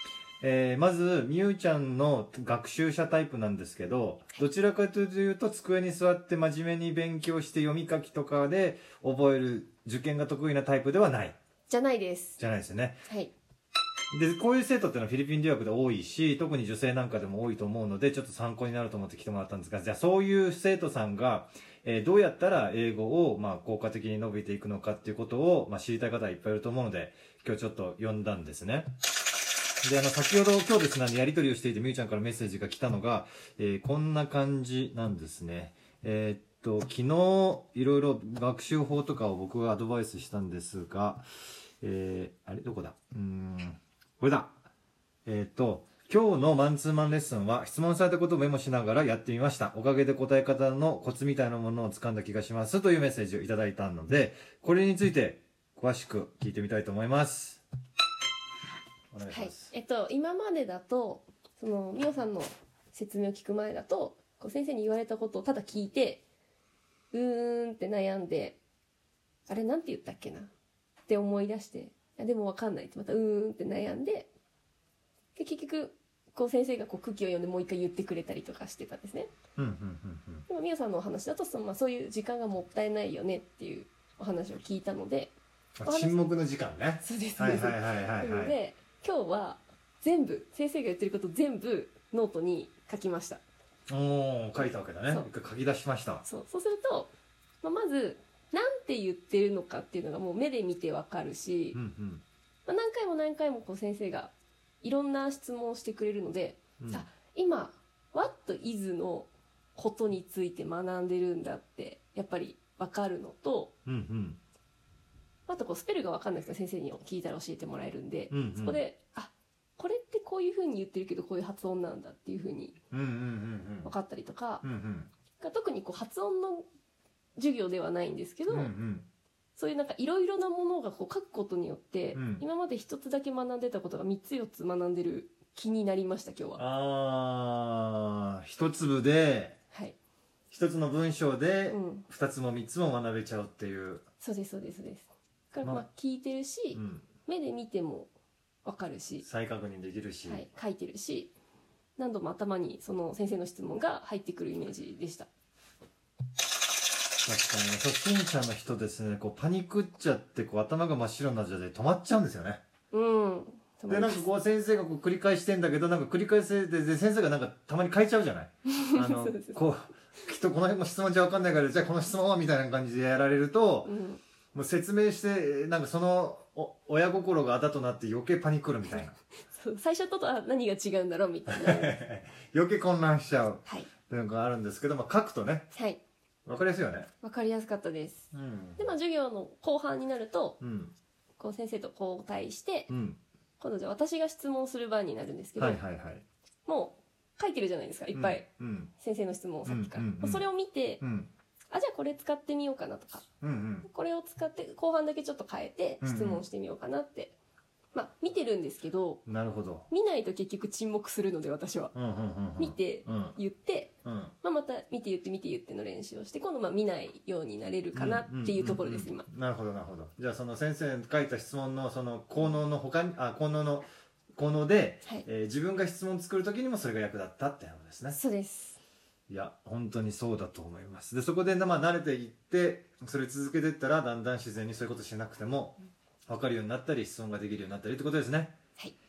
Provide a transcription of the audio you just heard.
えーまず、みゆちゃんの学習者タイプなんですけど、どちらかというと、机に座って真面目に勉強して読み書きとかで覚える受験が得意なタイプではない、じゃないです。じゃないですよね。はい。で、こういう生徒っていうのはフィリピン留学で多いし、特に女性なんかでも多いと思うので、ちょっと参考になると思って来てもらったんですが、じゃあそういう生徒さんが、えーどうやったら英語を、まあ、効果的に伸びていくのかっていうことを、まあ、知りたい方はいっぱいいると思うので、今日ちょっと呼んだんですね。で、あの、先ほど今日ですね、あのやり取りをしていて、みゆちゃんからメッセージが来たのが、えーこんな感じなんですね。えーっと、昨日、いろいろ学習法とかを僕がアドバイスしたんですが、えーあれどこだうーん、これだえーっと、今日のマンツーマンレッスンは質問されたことをメモしながらやってみました。おかげで答え方のコツみたいなものを掴んだ気がしますというメッセージをいただいたので、これについて詳しく聞いてみたいと思います。お願いしはいます。。えっと、今までだと、その、みおさんの説明を聞く前だと、こう先生に言われたことをただ聞いて、うーんって悩んで、あれなんて言ったっけなって思い出して、あでもわかんないってまたうーんって悩んで、で、結局、こう先生がこう空気を読んでもう一回言ってくれたりとかしてたんですね。うん、うん、うん、うん。でもみおさんのお話だと、そのまあそういう時間がもったいないよねっていうお話を聞いたので、あ沈黙の時間ね。そうです、そうはいです。はいはいはいなの はい。で今日は全部先生が言ってること全部ノートに書きましたおー、書いたわけだねそう。一回書き出しました。そうそうすると、まあ、まず何て言ってるのかっていうのがもう目で見てわかるしう、んまあ、何回も何回もこう先生がいろんな質問をしてくれるのでうん。うんあ今「What is」のことについて学んでるんだってやっぱりわかるのとうんあとこうスペルがわかんない人は先生に聞いたら教えてもらえるんでうん。う、んうん。そこであこれってこういうふうに言ってるけどこういう発音なんだっていうふうにうんうんうん分かったりとかうん。うんうん。特にこう発音の授業ではないんですけど、うんうん。そういうなんかいろいろなものがこう書くことによって、うん今まで一つだけ学んでたことが3つ4つ学んでる気になりました今日は。あー、一粒で、はい、一つの文章でう、ん、二つも三つも学べちゃうっていう。そうですそうですそうです。だからままああ聞いてるし、うん。目で見ても分かるし、再確認できるし。はい、書いてるし何度も頭にその先生の質問が入ってくるイメージでした。確かに、初心者の人ですね、こうパニックっちゃって、こう頭が真っ白になっちゃって止まっちゃうんですよね。うん、と思で、いなまんすかこう先生がこう繰り返してんだけど、なんか繰り返せで、で先生がなんかたまに変えちゃうじゃない あのそうそうそ、うこう、きっとこの辺も質問じゃわかんないから、じゃあこの質問はみたいな感じでやられるとう、ん、もう説明して、なんかその、お親心があだとなって余計パニックるみたいな。そう最初とは何が違うんだろうみ たいな。余計混乱しちゃうはいっていうのがあるんですけど、まあ書くとね、はいわかりやすいよね。わかりやすかったです。うんで、まあ、授業の後半になると、うん。こう先生と交代してう、ん。今度じゃあ私が質問する番になるんですけど、はいはいはい。もう書いてるじゃないですか、いっぱい。。うん。先生の質問をさっきから。うんうんうんまあそれを見て、うん。あ、じゃあこれ使ってみようかなとか、うんうん。これを使って、後半だけちょっと変えてうんうん質問してみようかなって。まあ、見てるんですけど、なるほど。見ないと結局沈黙するので私は。うんうんうんうん。見て、うん。言って、うん。まあ、また見て言って見て言っての練習をして、今度まあ見ないようになれるかなっていうところです、うんうん今。うんなるほどなるほどじゃあその先生の書いた質問のその効能の他にあ効能の効能で、はい。えー自分が質問作る時にもそれが役立ったってことですねそうです。いや本当にそうだと思いますでそこで、まあ、慣れていってそれ続けていったらだんだん自然にそういうことしなくても分かるようになったり質問ができるようになったりってことですねはい。